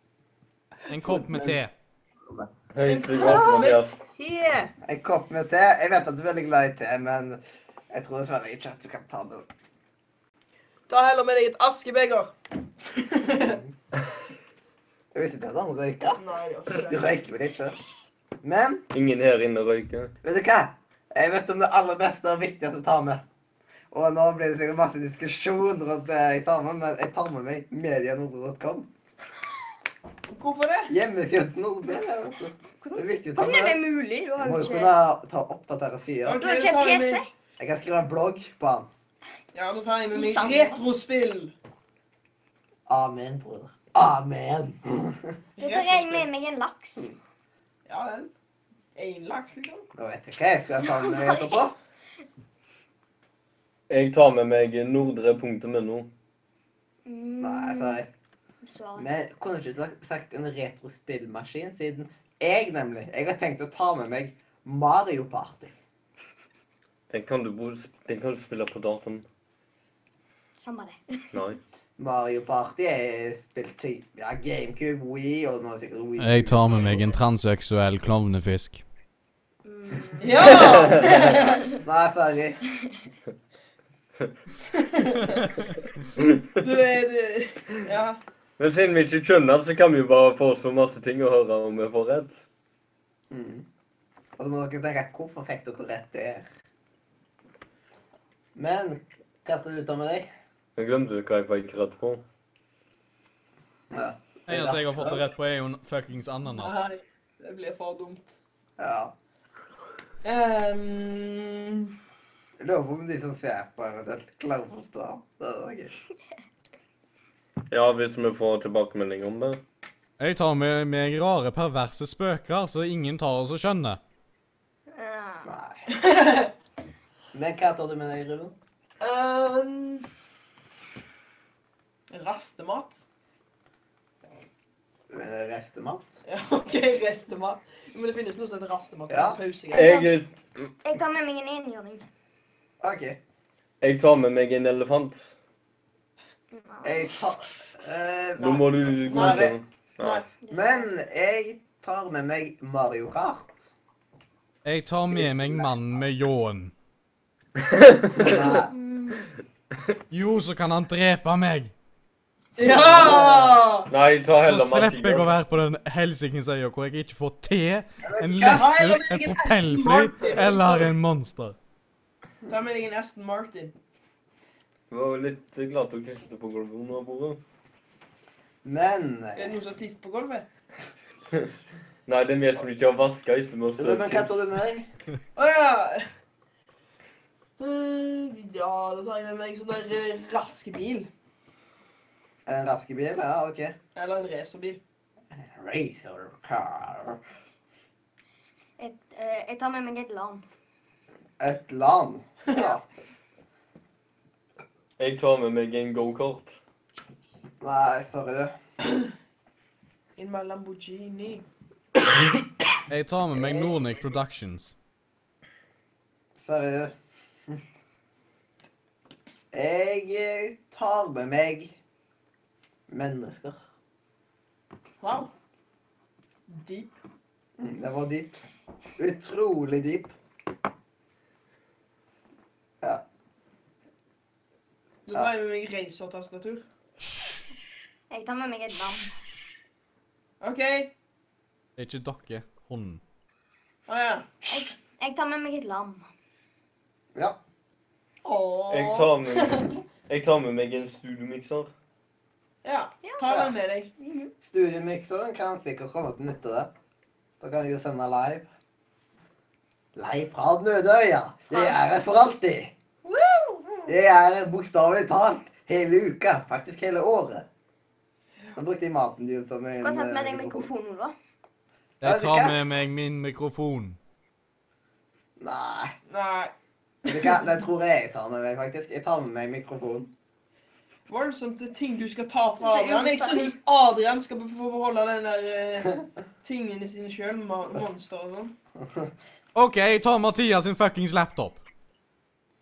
En kopp med te. Helt sikkert, Mathias. Yeah. En kopp med te. Jeg vet at du er veldig glad i te, men jeg tror dessverre ikke at du kan ta den. Ta heller med deg et askebeger. Jeg visste ikke at han røyka. Nei, det gjør ikke Du det. røyker vel ikke? Men Ingen her inne røyker. vet du hva? Jeg vet om det aller beste og viktigste å ta med. Og nå blir det sikkert masse diskusjon rundt det jeg tar med, men jeg tar med meg medianordre.com. Hvorfor det? Hjemmesiden til Nordmedia. vet du. Det er viktig å ta Hvordan er det med. mulig? Du Du har må jo jo ikke, kunne ta oppdatere sider. du har ikke Ok, da tar vi PC. med- Jeg kan skrive en blogg på han. Ja, nå tar jeg med Sammen. meg retrospill. Amen, bror. Amen. Da tar jeg med meg en laks. Mm. Ja vel. Én laks, liksom. Nå vet jeg hva jeg skal ta med meg etterpå. Jeg tar med meg nordre.no. Mm, Nei, sorry. Svaret. Men kunne du ikke sagt- sagt en retrospillmaskin, siden jeg nemlig Jeg har tenkt å ta med meg Mario Party. Den kan du, bo- den kan du spille på dataen. Samme det. Nei. Mario Party er spilt til ja, GameCube, Wii og nå sikkert Wii. Jeg tar med meg en transseksuell klovnefisk. Ja! Nei, sorry. Du er du Ja. Men siden vi ikke skjønner, så kan vi jo bare få så masse ting å høre om vi får rett. Mm. Og så må dere tenke hvorfor fikk dere rett det her? Men hva skal du ta med deg? Jeg glemte hva jeg fikk rett på. Ja. Eneste altså, jeg har fått det rett på, er jo en fuckings ananas. Nei, det blir for dumt. Ja. Ehm, Jeg Lurer på om de som ser på, eventuelt klarer å forstå. Det er gøy. Ja, hvis vi får tilbakemelding om det. Jeg tar med meg rare, perverse spøker, så ingen tar oss og skjønner. Ja. Nei. Men hva tar du med deg, Ruben? ehm, Rastemat? Eh, Restemat? Ja, OK, restemat. Men det finnes noe som heter rastemat. Ja. Pause. Jeg, Jeg tar med meg en enhjørning. OK. jeg tar med meg en elefant. Ja. Jeg tar eh, Nå må du godkjenne. Nei. Nei. Men jeg tar med meg Mario Kart. Jeg tar med meg mannen med ljåen. Nei. Mm, Jo, så kan han drepe meg. Ja! Nei, ta Så heller slipper jeg å Mathias. være på den helsikens øya hvor jeg ikke får te, en hva? Lexus, et propellfly eller en monster. Ta med deg en Aston Martin. Du var jo litt glad til å kriste på gulvet under bordet. Men Er det noen som har tist på gulvet? Nei, det er vi som ikke har vaska etter med oss. Ruben, hva tar du med deg? Å ja. Eh, Ja, da tar jeg med meg sånn der eh, raskebil. En raskebil? Ja, OK. Eller en racerbil. Racer car. et, eh, jeg tar med meg et lam. Et land. Ja. Jeg tar med meg en gokart. Nei, sorry, du. In my Lamborghini. Jeg tar med meg Nornic Productions. Sorry, du. Jeg eh, tar med meg mennesker. Wow. Deep. Mm, Det var dyp. Utrolig dyp. Ja. Da tar jeg med meg racertastatur. Jeg tar med meg et lam. OK. Det er ikke dere, hunden. Å ja. Jeg tar med meg et lam. ja. Jeg Åh. tar med, jeg tar med meg en studiomikser. Ja. Ta den med deg. Studiemikseren kan sikkert komme til nytte, det. Da kan jeg jo sende live. Live fra Nødøya. Jeg er her for alltid. Jeg er her bokstavelig talt hele uka, faktisk hele året. Nå brukte jeg maten din som en Skulle ha tatt med eh, deg mikrofonen, da. Jeg tar med meg min mikrofon. Nei. Nei. Vet du hva? Det tror jeg jeg tar med meg, faktisk. Jeg tar med meg mikrofonen. Voldsomt det er ting du skal ta fra Så Adrian. Jeg urettferdig. synes Adrian skal be- få beholde den der eh, tingene sine sjøl. Monster og sånn. OK, jeg tar Mathias sin fuckings laptop.